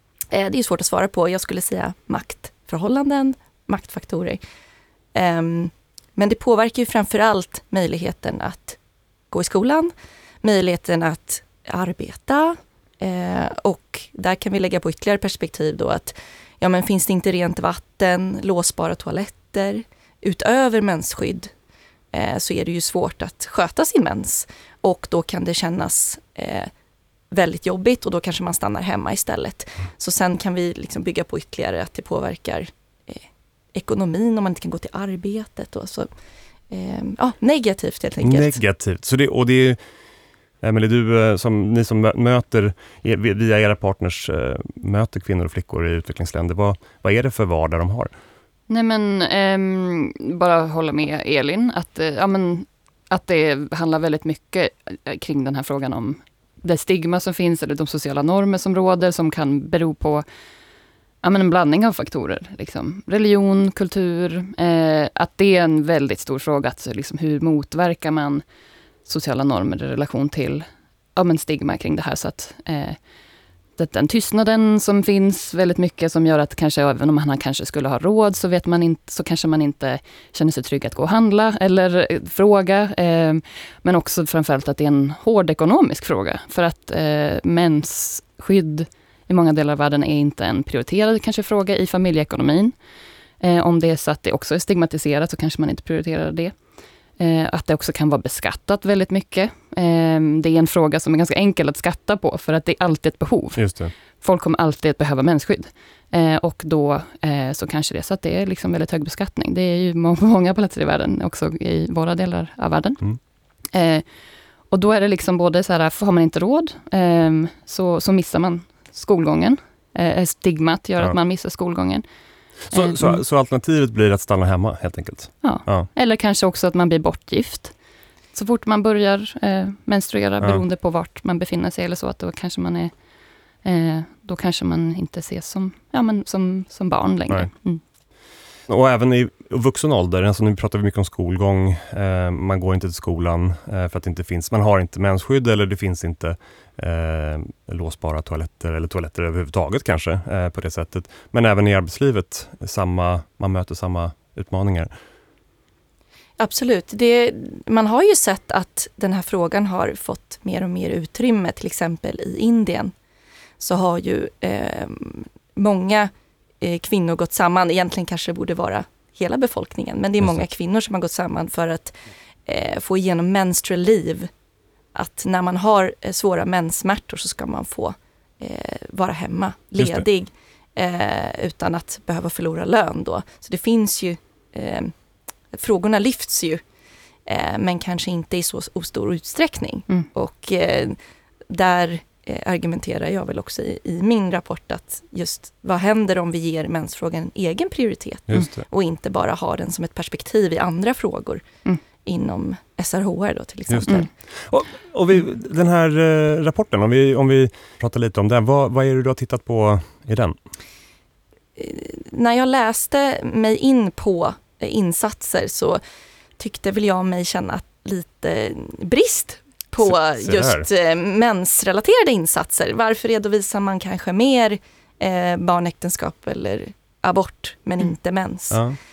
Eh, det är svårt att svara på. Jag skulle säga maktförhållanden, maktfaktorer. Um, Men det påverkar ju framför allt möjligheten att gå i skolan, möjligheten att arbeta eh, och där kan vi lägga på ytterligare perspektiv då att ja men finns det inte rent vatten, låsbara toaletter, utöver mensskydd Eh, så är det ju svårt att sköta sin mens och då kan det kännas eh, väldigt jobbigt och då kanske man stannar hemma istället. Så sen kan vi liksom bygga på ytterligare att det påverkar eh, ekonomin om man inte kan gå till arbetet. Och så, eh, ja, negativt helt enkelt. Negativt. Så det, och det är, Emelie, du eh, som, ni som möter, eh, via era partners, möter kvinnor och flickor i utvecklingsländer, vad, vad är det för vardag de har? Nej men, eh, bara hålla med Elin, att, eh, ja, men, att det handlar väldigt mycket eh, kring den här frågan om det stigma som finns eller de sociala normer som råder som kan bero på ja, men en blandning av faktorer. Liksom. Religion, kultur, eh, att det är en väldigt stor fråga. Alltså, liksom, hur motverkar man sociala normer i relation till ja, men stigma kring det här. Så att, eh, den tystnaden som finns väldigt mycket som gör att kanske även om man kanske skulle ha råd så vet man inte, så kanske man inte känner sig trygg att gå och handla eller eh, fråga. Eh, men också framförallt att det är en hård ekonomisk fråga. För att eh, mensskydd i många delar av världen är inte en prioriterad kanske fråga i familjeekonomin. Eh, om det är så att det också är stigmatiserat så kanske man inte prioriterar det. Eh, att det också kan vara beskattat väldigt mycket. Eh, det är en fråga som är ganska enkel att skatta på, för att det är alltid ett behov. Folk kommer alltid att behöva mensskydd. Eh, och då eh, så kanske det är så att det är liksom väldigt hög beskattning. Det är ju på många platser i världen, också i våra delar av världen. Mm. Och då är det liksom både så här, har man inte råd, ehm, så, så missar man skolgången. Eh, stigmat gör ja. att man missar skolgången. Så, mm. så, så, alternativet blir att stanna hemma helt enkelt? Ja. ja. eller kanske också att man blir bortgift. Så fort man börjar eh, menstruera, ja. beroende på vart man befinner sig eller så, att då kanske man är eh, då kanske man inte ses som, ja, men som, som barn längre. Mm. Och även i vuxen ålder, alltså nu pratar vi mycket om skolgång, eh, man går inte till skolan eh, för att det inte finns, man har inte mensskydd eller det finns inte eh, låsbara toaletter eller toaletter överhuvudtaget kanske eh, på det sättet. Men även i arbetslivet, samma, man möter samma utmaningar. Absolut. Det, man har ju sett att den här frågan har fått mer och mer utrymme, till exempel i Indien. Så har ju eh, många eh, kvinnor gått samman, egentligen kanske det borde vara hela befolkningen, men det är många kvinnor som har gått samman för att eh, få igenom menstrual leave att när man har eh, svåra menssmärtor så ska man få eh, vara hemma, ledig, eh, utan att behöva förlora lön då. Så det finns ju, eh, frågorna lyfts ju, eh, men kanske inte i så stor utsträckning. Mm. Och där argumenterar jag väl också i, i, min rapport att just vad händer om vi ger mensfrågan en egen prioritet och inte bara har den som ett perspektiv i andra frågor. Mm inom SRHR då till exempel. Mm. Och, och vi, den här eh, rapporten, om vi, om vi pratar lite om den, vad, vad är det du har tittat på i den? Eh, när jag läste mig in på eh, insatser så tyckte väl jag mig känna lite brist på se, se just eh, mensrelaterade insatser. Varför redovisar man kanske mer eh, barnäktenskap eller abort men mm. inte mens? Ja.